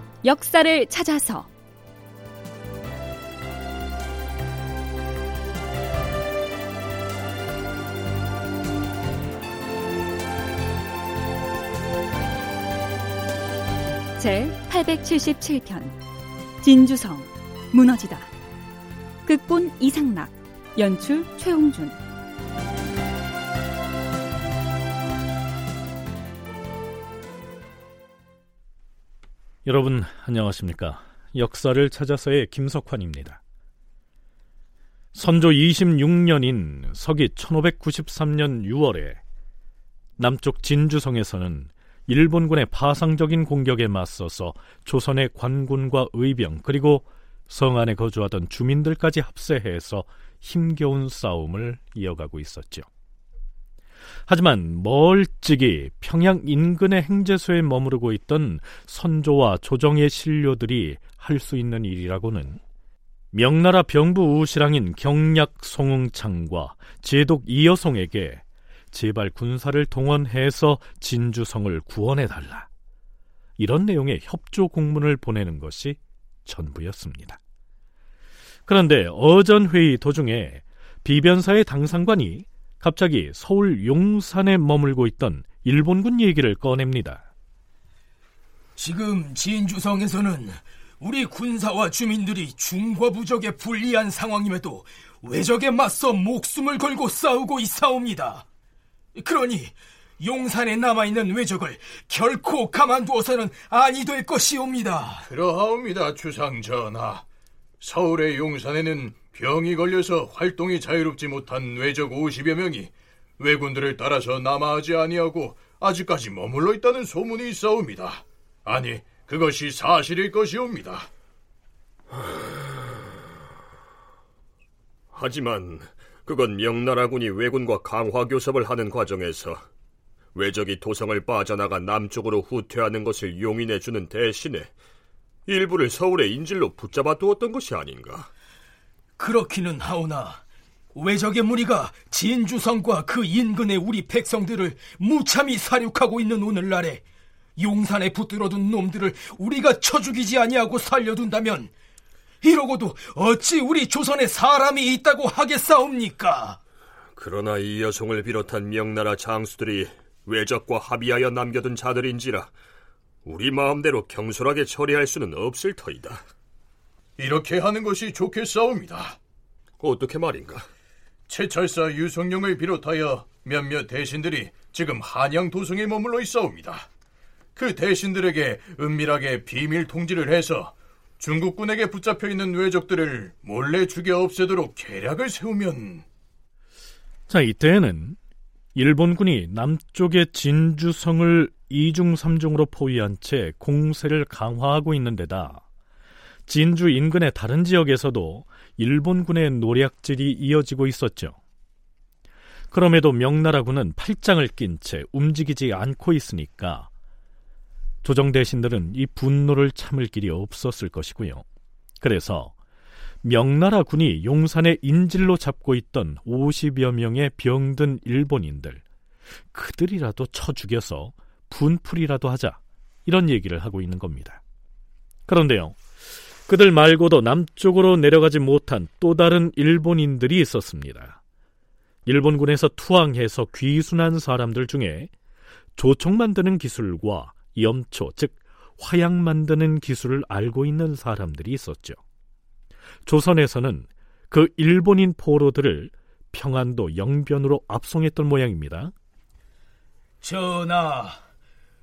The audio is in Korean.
역사를 찾아서. 제 877편 진주성 무너지다. 극본 이상락 연출 최홍준 여러분 안녕하십니까? 역사를 찾아서의 김석환입니다. 선조 26년인 서기 1593년 6월에 남쪽 진주성에서는 일본군의 파상적인 공격에 맞서서 조선의 관군과 의병 그리고 성 안에 거주하던 주민들까지 합세해서 힘겨운 싸움을 이어가고 있었죠. 하지만 멀찍이 평양 인근의 행제소에 머무르고 있던 선조와 조정의 신료들이 할 수 있는 일이라고는 명나라 병부 우시랑인 경략 송응창과 제독 이여송에게 제발 군사를 동원해서 진주성을 구원해달라. 이런 내용의 협조 공문을 보내는 것이 전부였습니다. 그런데 어전회의 도중에 비변사의 당상관이 갑자기 서울 용산에 머물고 있던 일본군 얘기를 꺼냅니다. 지금 진주성에서는 우리 군사와 주민들이 중과 부적에 불리한 상황임에도 외적에 맞서 목숨을 걸고 싸우고 있사옵니다. 그러니 용산에 남아있는 외적을 결코 가만두어서는 아니 될 것이옵니다. 그러하옵니다, 주상 전하. 서울의 용산에는 병이 걸려서 활동이 자유롭지 못한 외적 50여 명이 왜군들을 따라서 남아하지 아니하고 아직까지 머물러 있다는 소문이 있사옵니다. 아니, 그것이 사실일 것이옵니다. 하지만 그건 명나라군이 왜군과 강화 교섭을 하는 과정에서 왜적이 도성을 빠져나가 남쪽으로 후퇴하는 것을 용인해 주는 대신에 일부를 서울의 인질로 붙잡아 두었던 것이 아닌가? 그렇기는 하오나 왜적의 무리가 진주성과 그 인근의 우리 백성들을 무참히 사륙하고 있는 오늘날에 용산에 붙들어둔 놈들을 우리가 쳐 죽이지 아니하고 살려둔다면 이러고도 어찌 우리 조선에 사람이 있다고 하겠사옵니까? 그러나 이 여성을 비롯한 명나라 장수들이 외적과 합의하여 남겨둔 자들인지라 우리 마음대로 경솔하게 처리할 수는 없을 터이다. 이렇게 하는 것이 좋겠사옵니다. 어떻게 말인가? 최철사 유성룡을 비롯하여 몇몇 대신들이 지금 한양 도성에 머물러 있사옵니다. 그 대신들에게 은밀하게 비밀 통지를 해서 중국군에게 붙잡혀 있는 외적들을 몰래 죽여 없애도록 계략을 세우면 자 이때에는 일본군이 남쪽의 진주성을 이중삼중으로 포위한 채 공세를 강화하고 있는 데다 진주 인근의 다른 지역에서도 일본군의 노략질이 이어지고 있었죠. 그럼에도 명나라군은 팔짱을 낀 채 움직이지 않고 있으니까 조정 대신들은 이 분노를 참을 길이 없었을 것이고요. 그래서 명나라 군이 용산의 인질로 잡고 있던 50여 명의 병든 일본인들 그들이라도 쳐 죽여서 분풀이라도 하자 이런 얘기를 하고 있는 겁니다. 그런데요. 그들 말고도 남쪽으로 내려가지 못한 또 다른 일본인들이 있었습니다. 일본군에서 투항해서 귀순한 사람들 중에 조총 만드는 기술과 염초, 즉 화약 만드는 기술을 알고 있는 사람들이 있었죠. 조선에서는 그 일본인 포로들을 평안도 영변으로 압송했던 모양입니다. 전하,